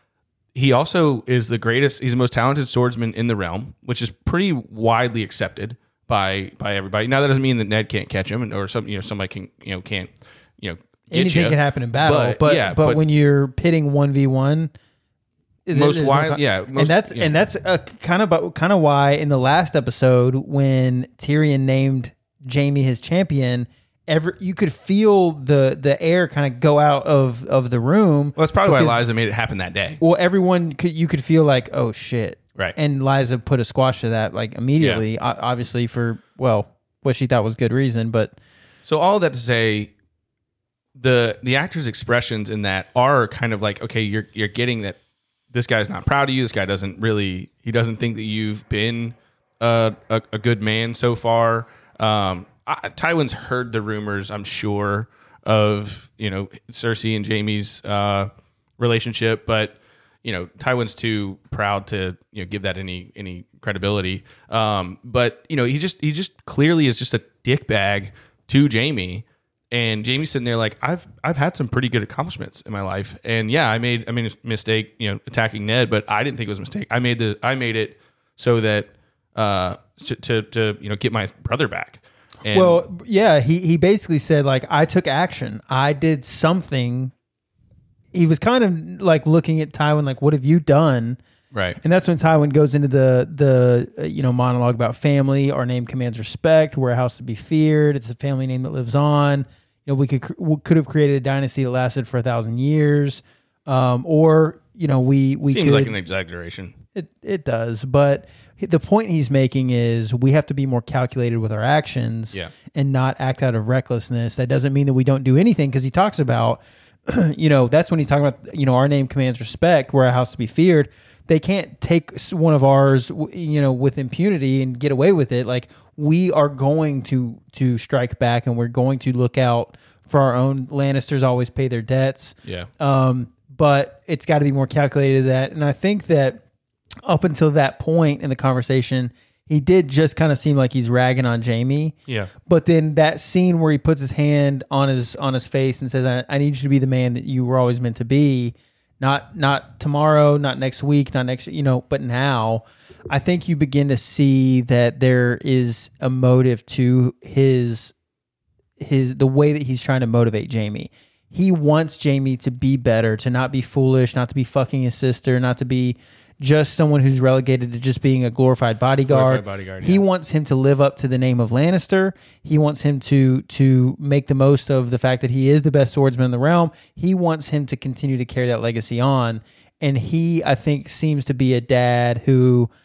He also is the greatest. He's the most talented swordsman in the realm, which is pretty widely accepted by by everybody. Now that doesn't mean that Ned can't catch him, and, or some you know somebody can you know can't you know get Anything ya. can happen in battle. But, but, yeah, when you're pitting 1v1, th- Most there's wide- con- yeah, most- and that's yeah. and that's uh, kind of kind of why in the last episode when Tyrion named Jamie his champion, ever you could feel the the air kind of go out of of the room. well, that's probably why because- Eliza made it happen that day. Well, everyone could you could feel like oh shit, Right. And Liza put a squash to that like immediately, o- obviously for well what she thought was good reason, but So all that to say, the the actors' expressions in that are kind of like, okay, you're you're getting that this guy's not proud of you. This guy doesn't really he doesn't think that you've been a a, a good man so far. Um, I, Tywin's heard the rumors, I'm sure, of you know Cersei and Jamie's uh, relationship, but you know Tywin's too proud to you know give that any any credibility. Um, but you know he just he just clearly is just a dickbag to Jamie, and Jamie's sitting there like I've I've had some pretty good accomplishments in my life, and yeah I made I made a mistake you know attacking Ned, but I didn't think it was a mistake. I made the I made it so that uh to to, to you know get my brother back. And Well, yeah, he he basically said like I took action. I did something. He was kind of like looking at Tywin like what have you done? right. And that's when Tywin goes into the the uh, you know monologue about family. Our name commands respect. We're a house to be feared. It's a family name that lives on. You know, we could cr- we could have created a dynasty that lasted for a thousand years, um, or you know, we we Seems could, like an exaggeration. it, it does, but he- the point he's making is we have to be more calculated with our actions Yeah. and not act out of recklessness. That doesn't mean that we don't do anything because he talks about you know, that's when he's talking about, you know, our name commands respect, we're a house to be feared. They can't take s- one of ours, w- you know, with impunity and get away with it. Like we are going to to strike back, and we're going to look out for our own. Lannisters always pay their debts. Yeah. Um, but it's got to be more calculated than that. And I think that up until that point in the conversation, he did just kind of seem like he's ragging on Jamie. Yeah. But then that scene where he puts his hand on his on his face and says, I, "I need you to be the man that you were always meant to be, not not tomorrow, not next week, not next, you know, but now." I think you begin to see that there is a motive to his his the way that he's trying to motivate Jamie. He wants Jamie to be better, to not be foolish, not to be fucking his sister, not to be just someone who's relegated to just being a glorified bodyguard. Glorified bodyguard, he yeah. wants him to live up to the name of Lannister. He wants him to to make the most of the fact that he is the best swordsman in the realm. He wants him to continue to carry that legacy on. And he, I think, seems to be a dad who